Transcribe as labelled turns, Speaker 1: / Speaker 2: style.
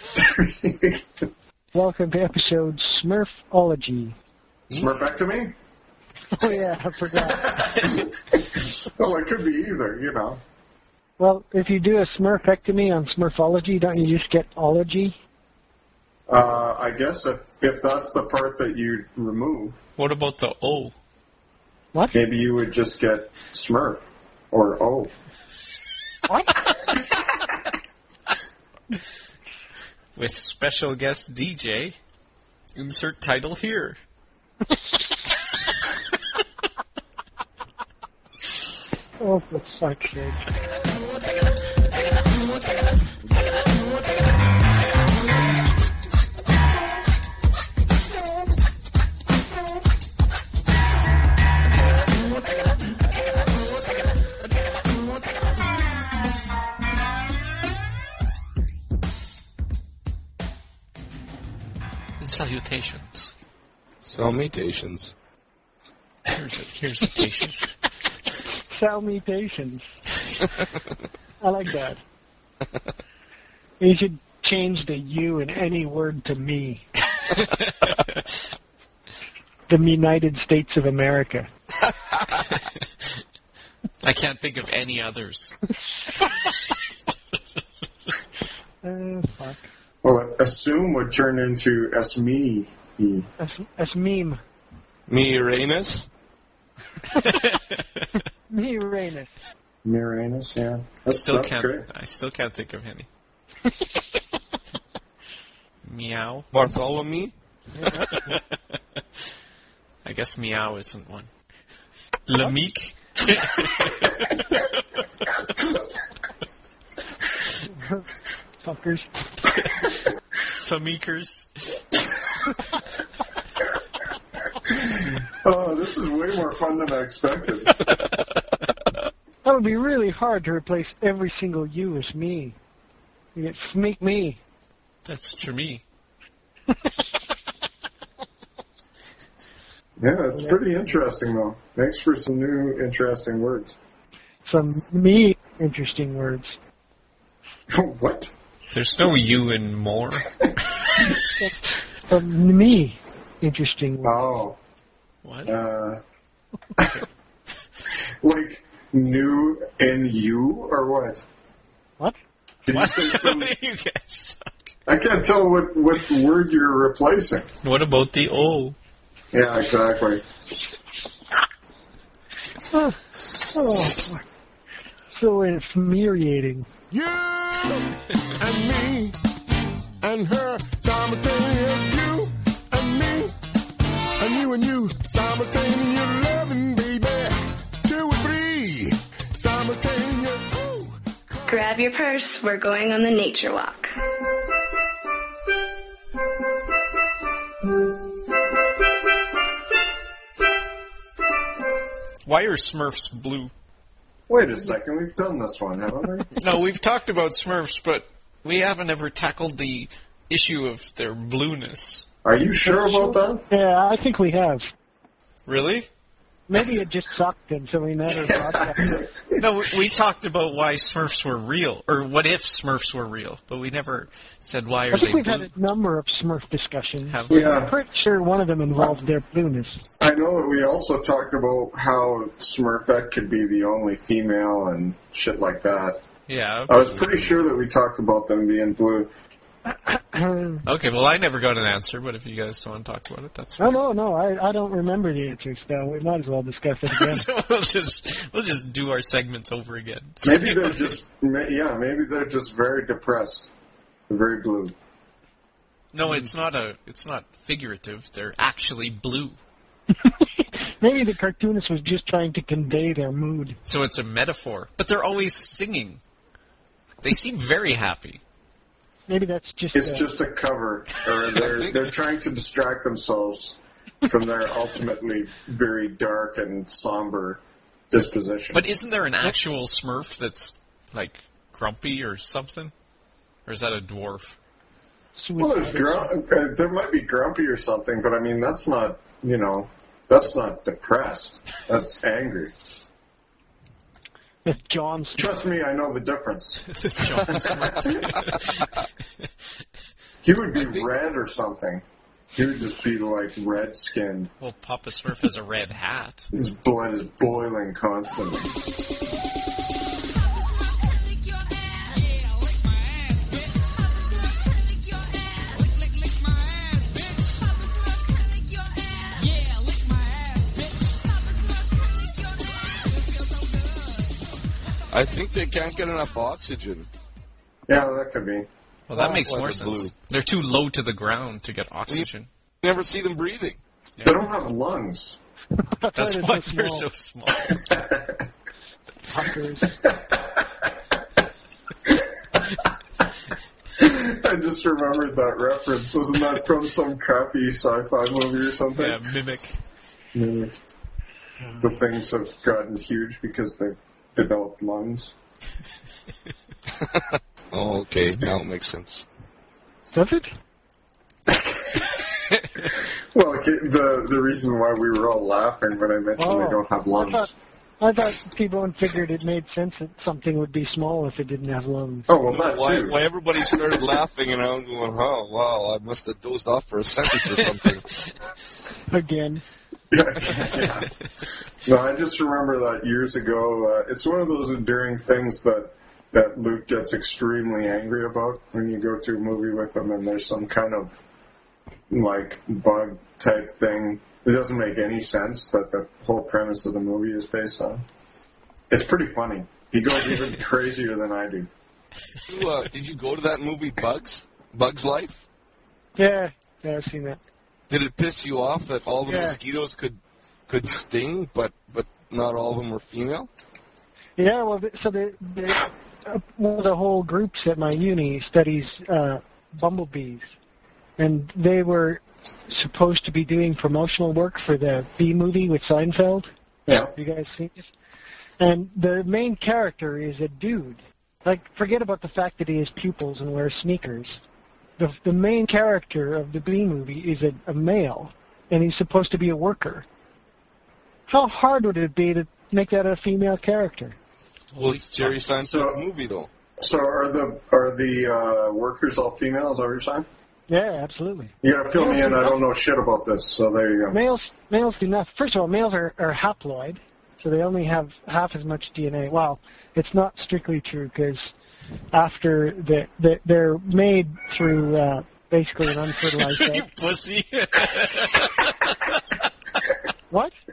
Speaker 1: Welcome to episode Smurfology.
Speaker 2: Smurfectomy?
Speaker 1: Oh yeah, I forgot.
Speaker 2: Well, it could be either, you know.
Speaker 1: Well, if you do a Smurfectomy on Smurfology, don't you just get ology?
Speaker 2: Uh, I guess if, if that's the part that you remove,
Speaker 3: What about the O?
Speaker 1: What?
Speaker 2: maybe you would just get Smurf or O.
Speaker 3: With special guest DJ. Insert title here.
Speaker 1: Oh, for fuck's sake!
Speaker 3: And salutations.
Speaker 4: Salutations.
Speaker 3: Here's a, here's a station.
Speaker 1: Salutations. I like that. You should change the you in any word to me. the United States of America.
Speaker 3: I can't think of any others.
Speaker 1: Uh, fuck.
Speaker 2: Well, assume would turn into E Esme.
Speaker 1: That's, that's meme.
Speaker 4: Me Uranus?
Speaker 1: Me Uranus.
Speaker 2: Miranus, yeah. That's,
Speaker 3: Still
Speaker 2: that's
Speaker 3: can't.
Speaker 2: great.
Speaker 3: I still can't think of any. meow.
Speaker 4: Bartholomew?
Speaker 3: I guess meow isn't one. Lameek.
Speaker 1: Fuckers.
Speaker 3: Fameekers.
Speaker 2: Oh, this is way more fun than I expected.
Speaker 1: That would be really hard to replace every single you as me. You get sneak me.
Speaker 3: That's Jeremy.
Speaker 2: yeah, it's pretty interesting, though. Thanks for some new interesting words.
Speaker 1: Some me interesting words.
Speaker 2: what?
Speaker 3: There's no you in more.
Speaker 1: Some me interesting words.
Speaker 2: Oh,
Speaker 3: What?
Speaker 2: uh, like new and you or what?
Speaker 1: What?
Speaker 2: Did you
Speaker 3: What?
Speaker 2: say some?
Speaker 3: you guys suck.
Speaker 2: I can't tell what what word you're replacing.
Speaker 3: What about the O?
Speaker 2: Yeah, exactly.
Speaker 1: Oh, fuck. so infuriating.
Speaker 5: You and me and her simultaneous. You and me and you and you simultaneous loving, baby. Two or three simultaneous. Ooh.
Speaker 6: Grab your purse, we're going on the nature walk.
Speaker 3: Why are Smurfs blue?
Speaker 2: Wait a second, we've done this one, haven't we?
Speaker 3: No, we've talked about Smurfs, but we haven't ever tackled the issue of their blueness.
Speaker 2: Are you sure about that?
Speaker 1: Yeah, I think we have.
Speaker 3: Really?
Speaker 1: Maybe it just sucked and so we never broadcast it.
Speaker 3: No, we, we talked about why Smurfs were real, or what if Smurfs were real, but we never said why
Speaker 1: I
Speaker 3: are they
Speaker 1: think we've
Speaker 3: blue.
Speaker 1: had a number of Smurf discussions.
Speaker 3: Have we?
Speaker 1: I'm
Speaker 2: Yeah,
Speaker 1: pretty sure one of them involved their blueness.
Speaker 2: I know that we also talked about how Smurfette could be the only female and shit like that.
Speaker 3: Yeah.
Speaker 2: I was pretty sure that we talked about them being blue.
Speaker 1: no,
Speaker 3: Okay, well, I never got an answer, but if you guys don't want to talk about it, that's fine.
Speaker 1: no, no. I, I don't remember the answers, so we might as well discuss it again.
Speaker 3: so we'll just we'll just do our segments over again.
Speaker 2: Maybe they're just, ma- yeah, maybe they're just very depressed, very blue.
Speaker 3: no, it's not a it's not figurative. They're actually blue,
Speaker 1: Maybe the cartoonist was just trying to convey their mood.
Speaker 3: so it's a metaphor. But they're always singing. They seem very happy.
Speaker 1: Maybe that's just.
Speaker 2: It's
Speaker 1: uh,
Speaker 2: just a cover, or they're they're trying to distract themselves from their ultimately very dark and somber disposition.
Speaker 3: But isn't there an actual Smurf that's like grumpy or something? Or is that a dwarf?
Speaker 1: sweet.
Speaker 2: Well, there's grum- uh, there might be grumpy or something, but I mean that's not you know that's not depressed. That's angry.
Speaker 1: John Smith.
Speaker 2: Trust me, I know the difference.
Speaker 3: John Smurf.
Speaker 2: He would be red or something. He would just be like red skinned.
Speaker 3: well, Papa Smurf has a red hat.
Speaker 2: His blood is boiling constantly.
Speaker 4: I think they can't get enough oxygen.
Speaker 2: Yeah, that could be.
Speaker 3: Well, that
Speaker 4: Oh,
Speaker 3: makes
Speaker 4: well,
Speaker 3: more
Speaker 4: the
Speaker 3: sense.
Speaker 4: blue.
Speaker 3: They're too low to the ground to get oxygen.
Speaker 4: You never see them breathing.
Speaker 2: They don't have lungs.
Speaker 3: That's
Speaker 1: They're
Speaker 3: why
Speaker 1: so
Speaker 3: they're so
Speaker 1: small.
Speaker 3: small.
Speaker 1: Fuckers.
Speaker 2: I just remembered that reference. Wasn't that from some crappy sci fi movie or something?
Speaker 3: yeah, mimic.
Speaker 2: Maybe. The things have gotten huge because they've developed lungs.
Speaker 4: Oh, okay. Now it makes sense.
Speaker 1: Does it?
Speaker 2: Well, okay, the the reason why we were all laughing when I mentioned
Speaker 1: Oh.
Speaker 2: they don't have
Speaker 1: I thought,
Speaker 2: lungs.
Speaker 1: I thought T-Bone figured it made sense that something would be small if it didn't have lungs.
Speaker 2: Oh well, that
Speaker 4: Why,
Speaker 2: too.
Speaker 4: why everybody started laughing and I'm going, oh, wow, I must have dozed off for a sentence or something.
Speaker 1: Again.
Speaker 2: Yeah. No, I just remember that years ago. Uh, it's one of those enduring things that that Luke gets extremely angry about when you go to a movie with him, and there's some kind of like bug type thing. It doesn't make any sense that the whole premise of the movie is based on. It's pretty funny. He goes even crazier than I do.
Speaker 4: you, uh, did you go to that movie Bugs? Bugs Life?
Speaker 1: Yeah, yeah, I've seen that.
Speaker 4: Did it piss you off that all the
Speaker 1: Yeah.
Speaker 4: mosquitoes could could sting, but but not all of them were female?
Speaker 1: Yeah, well, th- so the, the, uh, one of the whole groups at my uni studies uh, bumblebees, and they were supposed to be doing promotional work for the B movie with Seinfeld.
Speaker 2: Yeah.
Speaker 1: You guys seen this? And the main character is a dude. Like, forget about the fact that he has pupils and wears sneakers. The, the main character of the B movie is a, a male, and he's supposed to be a worker. How hard would it be to make that a female character?
Speaker 4: Well, it's Jerry Seinfeld
Speaker 2: So-
Speaker 4: movie though.
Speaker 2: So are the are the uh, workers all female? Is that what you're saying?
Speaker 1: Yeah, absolutely.
Speaker 2: You gotta fill me in. I don't know shit about this. So there you go.
Speaker 1: Males males do not. First of all, males are, are haploid, so they only have half as much DNA. Well, it's not strictly true because after the, the they're made through uh, basically an unfertilized
Speaker 3: you
Speaker 1: egg.
Speaker 3: pussy.
Speaker 1: What?